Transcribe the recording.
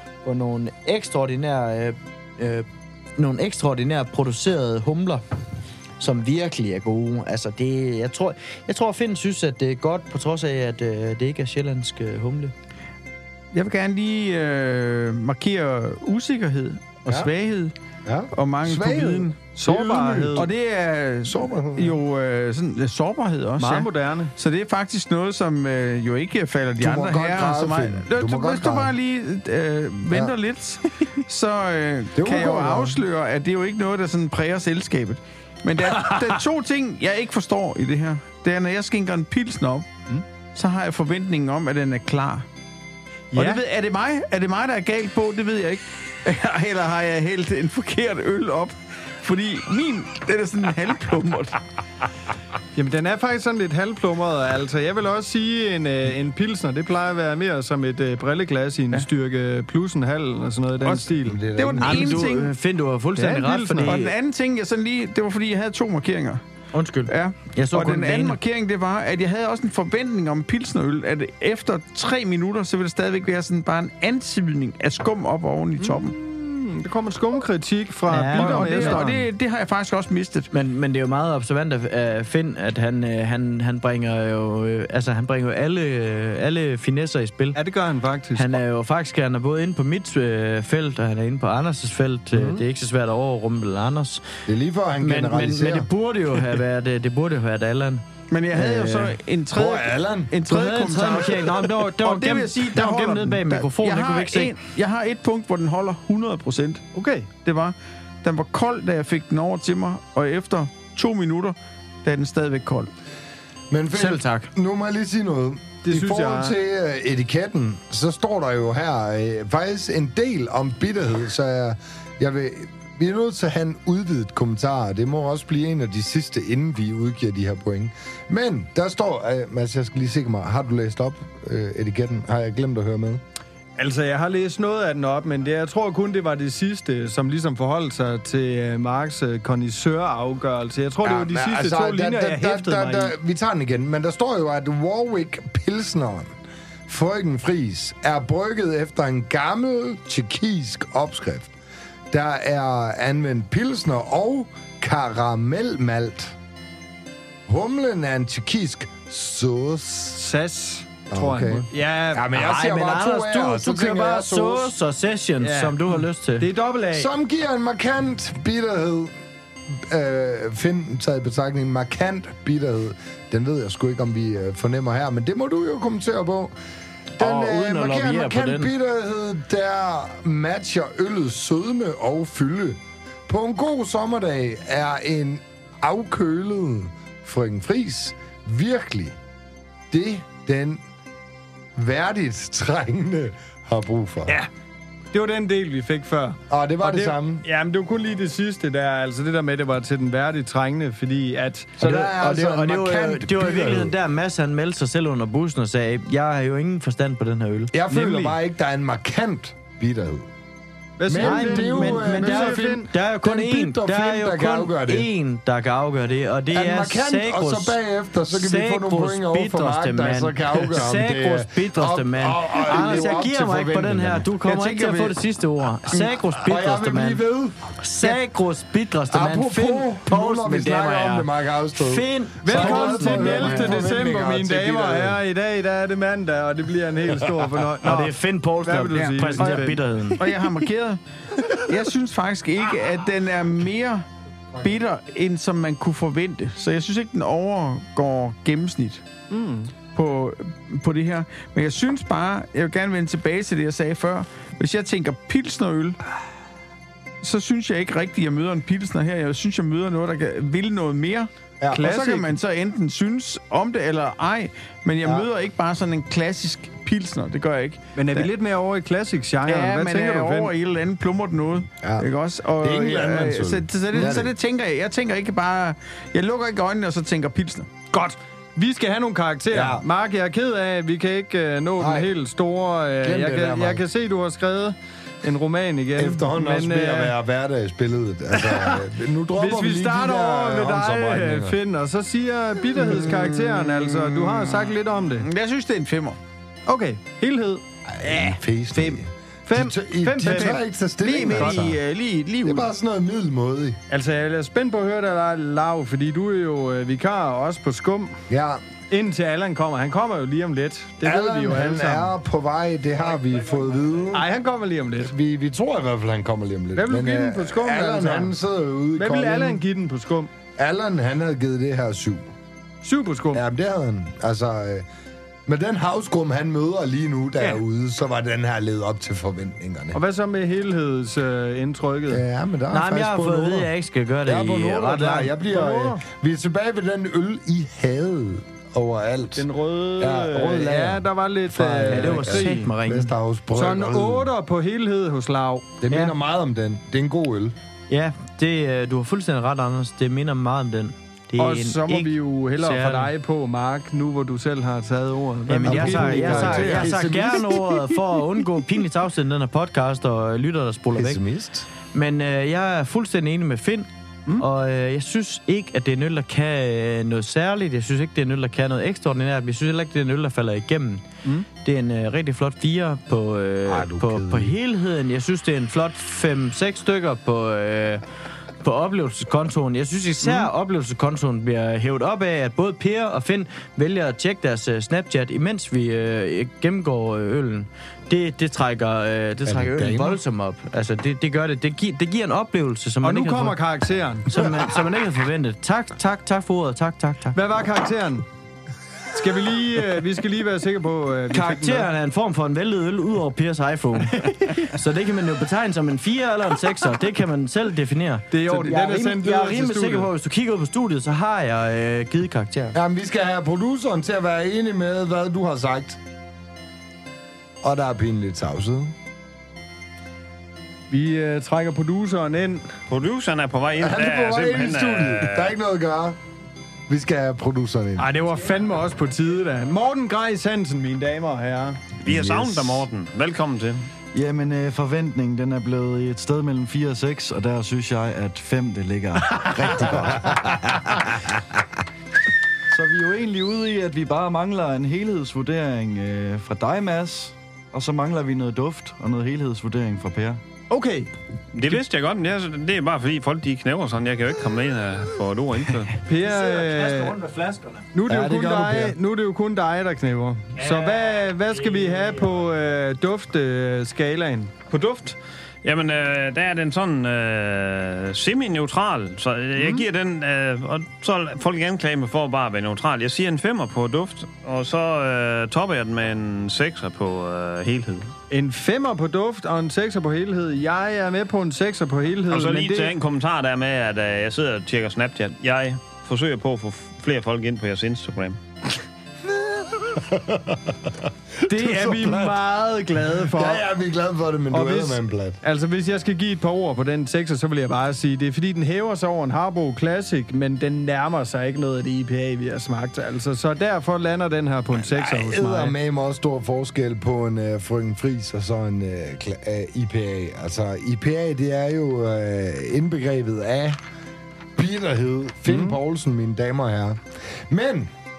på nogle ekstraordinære, øh, øh, nogle ekstraordinære producerede humler, som virkelig er gode. Altså, det, jeg, tror, jeg tror, Finn synes, at det er godt, på trods af, at øh, det ikke er sjællandsk øh, humle. Jeg vil gerne lige øh, markere usikkerhed og Ja. ja. svaghed Ja. og mangel Svaghed. på viden. Sårbarhed. Og det er Sårbarhed, ja. jo øh, sådan, ja, sårbarhed også, Meget ja. moderne. Så det er faktisk noget, som øh, jo ikke falder de Du må andre godt herrer græde, så meget. Finn. Du, Du du, må du, godt hvis du græde. bare lige øh, venter Ja. ja. lidt, så er øh, kan jeg jo okay, ja. afsløre, at det er jo ikke noget, der sådan præger selskabet. Men der, der er to ting, jeg ikke forstår i det her. Det er, når jeg skænker en pilsen op, mm. så har jeg forventningen om, at den er klar. Ja. Og Ja. det ved, er, det mig? er det mig, der er galt på? Det ved jeg ikke. Eller har jeg hældt en forkert øl op? Fordi min, den er sådan halvplummert. Jamen, den er faktisk sådan lidt halvplummeret. Altså, jeg vil også sige, en, øh, en pilsner, det plejer at være mere som et øh, brilleglas i en ja. styrke plus en halv, eller sådan noget i den Også- stil. Jamen, Det var den da ene du, ting. øh, Finn, du har Det fuldstændig er en ret, vildt Og fordi... den anden ting, jeg sådan lige, det var fordi, jeg havde to markeringer. Undskyld. Ja. Jeg så og kun den den anden ene. markering, det var, at jeg havde også en forventning om pilsnerøl, at efter tre minutter, så ville der stadigvæk være sådan bare en antydning af skum op oven i toppen. Mm, Mm, Der kommer en skumkritik fra Ja, ja, og, det, og bittermesteren. det, det har jeg faktisk også mistet. Men, men det er jo meget observant af- af Finn, at han, øh, han, han bringer jo, øh, altså, han bringer jo alle, øh, alle finesser i spil. Ja, det gør han faktisk. Han er jo faktisk han er både inde på mit øh, felt, og han er inde på Anders' felt. Mm. Det er ikke så svært at overrumple Anders. Det er lige før, han Men, men, men generaliserer. det burde jo have været, øh, det burde jo have været Allan. Men jeg havde øh, jo Øh, så en Hvor tredje... er Allan? En Du tredje, havde en tredje markering. Nå, men der var, der Og var det vil gemt, jeg sige, der der var holder gemt nede den. bag Der- mikrofonen, jeg det kunne har vi ikke se. En, jeg har et punkt, hvor den holder 100 procent. Okay. Det var, den var kold, da jeg fik den over til mig, og efter to minutter, der er den stadigvæk kold. Men Finn, Selv tak. Nu må jeg lige sige noget. Det I synes forhold jeg- til øh, etiketten, så står der jo her øh, faktisk en del om bitterhed, så jeg, jeg vil, vi er nødt til at have en udvidet kommentar. Det må også blive en af de sidste, inden vi udgiver de her point. Men der står... Øh, Mads, jeg skal lige sikre mig. Har du læst op øh, etiketten? Har jeg glemt at høre med? Altså, jeg har læst noget af den op, men det, jeg tror kun, det var det sidste, som ligesom forholdt sig til øh, Marks øh, afgørelse. Jeg tror, ja, det var de men sidste altså, to linjer, jeg hæftede mig i. Vi tager den igen, men der står jo, at Warwick Pilsneren, Frøken Fris, er brygget efter en gammel tjekkisk opskrift. Der er anvendt pilsner og karamelmalt. Humlen er en tjekkisk sauce. SAS, tror Okay. jeg. Ja, Ja, men jeg siger men bare to Anders, af, og du, så du kører tænker bare jeg sauce. sauce og sessions, Ja. ja. som du har lyst til. det er dobbelt A. Som giver en markant bitterhed. Øh, find taget i betragtning en markant bitterhed. Den ved jeg sgu ikke, om vi øh, fornemmer her, men det må du jo kommentere på. Den øh, Og uden at markerer en lobbyere på markant den. bitterhed, der matcher øllets sødme og fylde. På en god sommerdag er en afkølet frøken fris virkelig det, den værdigt trængende har brug for. Ja, det var den del, vi fik før. Og det var det samme. Jamen, det var kun lige det sidste der, altså det der med, det var til den værdige trængende, fordi at... Så det, der er og det, altså og en det, var, jo- markant det var i bitterhed. virkeligheden der, Mads han meldte sig selv under bussen og sagde, jeg har jo ingen forstand på den her øl. Jeg føler Nemlig. bare ikke, der er en markant bitterhed. Hvad Men siger Nej, du, det er jo, Finn? men, øh, men Hvad der, er, siger jo Finn? Finn? der er jo kun Den én, dykter der er Finn, jo der kan kun afgøre det. én, der kan afgøre det, og det Er er, den markant, Sagros, og så bagefter, så kan vi få nogle Sagros point over for Mark, bitterste der så kan afgøre, om det er Sagros bitterste op- mand. og- og Anders, leve jeg op til giver mig ikke på den her. forventningerne. Du kommer Jeg ikke til at tænker, få vi- det sidste ord. Sagros Og jeg bitterste vil blive mand. ved. Sagros bitterste mand. Apropos, Find nu post, når vi mine damer snakker og om det, Mark herrer. Austad. Find Velkommen post, til mine den damer og 11. herrer. december, mine Forventninger til damer og bitterhed. herrer. I dag der er det mandag, og det bliver en helt stor fornøjelse. Og det er Finn Poulsen, Hvad vil du der sige? præsenterer Finn? bitterheden. Øhm, Og jeg har markeret. Jeg synes faktisk ikke, at den er mere bitter, end som man kunne forvente. Så jeg synes ikke, den overgår gennemsnit mm. på, på det her. Men jeg synes bare, jeg vil gerne vende tilbage til det, jeg sagde før. Hvis jeg tænker pilsnerøl, så synes jeg ikke rigtigt, at jeg møder en pilsner her. Jeg synes, jeg møder noget, der kan, vil noget mere. Ja. Ja, og så Klassik. kan man så enten synes om det eller ej. Men jeg ja. møder ikke bare sådan en klassisk pilsner. Det gør jeg ikke. Men er vi lidt mere over i classic-genren? Ja, Hvad man tænker er du, Finn? over i et eller andet plummert noget. Ja. Ja. Ikke også? Og, Det er ikke en ja, landmandsøl. så, så, det, så, Det er det, så det. det tænker jeg. Jeg tænker ikke bare... Jeg lukker ikke øjnene, og så tænker pilsner. Godt. Vi skal have nogle karakterer. Ja. Ja. Mark, jeg er ked af, at vi kan ikke uh, nå Nej. den helt store... Uh, Glem jeg, det kan, der, Mark. jeg kan se, du har skrevet en roman igen. Efterhånden også ved at øh, være hverdagsbilledet. Altså, øh, nu dropper Hvis vi lige starter de der over med dig, øh, håndsoprækninger. Finn, og så siger bitterhedskarakteren, altså, du har jo sagt lidt om det. Men Jeg synes, det er en femmer. Okay, helhed. Ja, fest. fem. Fem, De tør- I- fem, de fem, tør ikke tage Lige stilling, midt altså. i... Uh, lige, lige Det ud. er bare sådan noget middelmådigt. Altså, jeg er spændt på at høre dig, Lav, fordi du er jo øh, vikar og også på skum, Ja, indtil Allan kommer. Han kommer jo lige om lidt. Det ved vi jo han alle sammen. er på vej, det har vi fået at vide. Nej, han kommer lige om lidt. Vi, vi tror i hvert fald, han kommer lige om lidt. øh, Hvad vil du give den på skum, Allan, altså? han sidder jo ude i Hvad vil Kolding. Allan give den på skum? Allan, han havde givet det her syv. Syv på skum. Ja, men det havde han. Altså, øh, med den havsgrum, han møder lige nu derude, ja. så var den her ledet op til forventningerne. Og hvad så med helhedsindtrykket? Øh, ja. Ja, men der er Nej, faktisk men jeg har på en fået at vide, otter. at jeg ikke skal gøre det Jeg er på en i otter, ret klar. lang Jeg bliver, otter. øh, vi er tilbage ved den øl, I havde overalt. Den røde... Ja, rød lager. Øh, ja, der var lidt... Fra, øh, ja, Ja, det var krig. sæt mig ringe. Vesterhavs Bryg. Så en 8 på helhed hos Lav. Det Ja. minder meget om den. Det er en god øl. Ja, det, øh, du har fuldstændig ret, Anders. Det minder meget om den. Det er Og en så må ikke- vi jo hellere få særlig. dig på, Mark, nu hvor du selv har taget ordet. Hvad Jamen, vil jeg du tager, give den jeg, tager, karakter? jeg tager gerne ordet for at undgå pinligt afsted i den her podcast og øh, lytter, der spoler væk. Pessimist. Men øh, jeg er fuldstændig enig med Finn. Mm. Og øh, jeg synes ikke, at det er en øl, der kan øh, noget særligt. Jeg synes ikke, det er en øl, der kan noget ekstraordinært. Men jeg synes heller ikke, det er en øl, der falder igennem. Mm. Det er en øh, rigtig flot 4 på, øh, Ej, du er på, kedelig. på helheden. Jeg synes, det er en flot 5-6 stykker på, øh, på oplevelseskontoen. Jeg synes især, mm. oplevelseskontoen bliver hævet op af, at både Per og Finn vælger at tjekke deres øh, Snapchat, imens vi øh, gennemgår øh, øllen. Det, det trækker, øh, det trækker øllen damer? voldsomt op. Altså, det, det gør det. Det, gi- det giver en oplevelse, som Og man nu ikke kommer havde, karakteren. for- som man, som man ikke havde forventet. Tak, tak, tak for ordet. Tak, tak, tak. Hvad var karakteren? Skal vi lige... Øh, vi skal lige være sikre på... Øh, vi fik den Karakteren er en form for en væltet øl ud over Piers iPhone. så det kan man jo betegne som en 4 eller en 6'er. Det kan man selv definere. med. Det er altså i orden. Jeg Den er, er sendt rim- jeg er videre til rimelig sikker på, at studiet. hvis du kigger ud på studiet, så har jeg øh, givet karakter. Jamen, vi skal have produceren til at være enig med, hvad du har sagt. Og der er pinligt tavshed. Vi øh, trækker produceren ind. Produceren er på vej ind. Han Der er på vej ind i simpelthen, studiet. øh, Der er ikke noget at gøre. Vi skal have produceren ind. Ej, det var fandme også på tide, da. Morten Grejs Hansen, mine damer og herrer. Vi har savnet dig, Morten. Velkommen til. Jamen, øh, forventningen den er blevet i et sted mellem 4 og 6, og der synes jeg, at 5 det ligger rigtig godt. Så vi er jo egentlig ude i, at vi bare mangler en helhedsvurdering øh, fra dig, Mads, og så mangler vi noget duft og noget helhedsvurdering fra Per. Okay, Det vidste jeg godt, men det er, det er bare fordi folk de knæver sådan. Jeg kan jo ikke komme ind og få et ord indført. Per, øh, med flaskerne. nu, er det Ja, jo det kun gør du, dig, nu er det jo kun dig, der knæver. Så hvad, hvad skal vi have på øh, duftskalaen? Øh, skalaen? På duft? Jamen, øh, der er den sådan øh, semi-neutral, så øh, jeg giver den, øh, og så er folk anklage mig for bare at være neutral. Jeg siger en femmer på duft, og så øh, topper jeg den med en sekser på øh, helhed. en femmer på duft og en sekser på helhed. Jeg er med på en sekser på helhed. Og så men lige det- til en kommentar der med, at øh, jeg sidder og tjekker Snapchat. Jeg forsøger på at få flere folk ind på jeres Instagram. Det er vi meget glade for. Ja, ja, vi er glade for det, men Og du hvis- er med en blad. Altså, hvis jeg skal give et par ord på den sekser, så vil jeg bare sige, det er fordi, den hæver sig over en Harbo Classic, men den nærmer sig ikke noget af det IPA, vi har smagt. Altså, så derfor lander den her på en sekser hos Der er mig. med også stor forskel på en øh, frøken fris og så en øh, kla- øh, IPA. Altså, IPA, det er jo øh, indbegrebet af bitterhed. Finn mm. Poulsen, mine damer og herrer. Men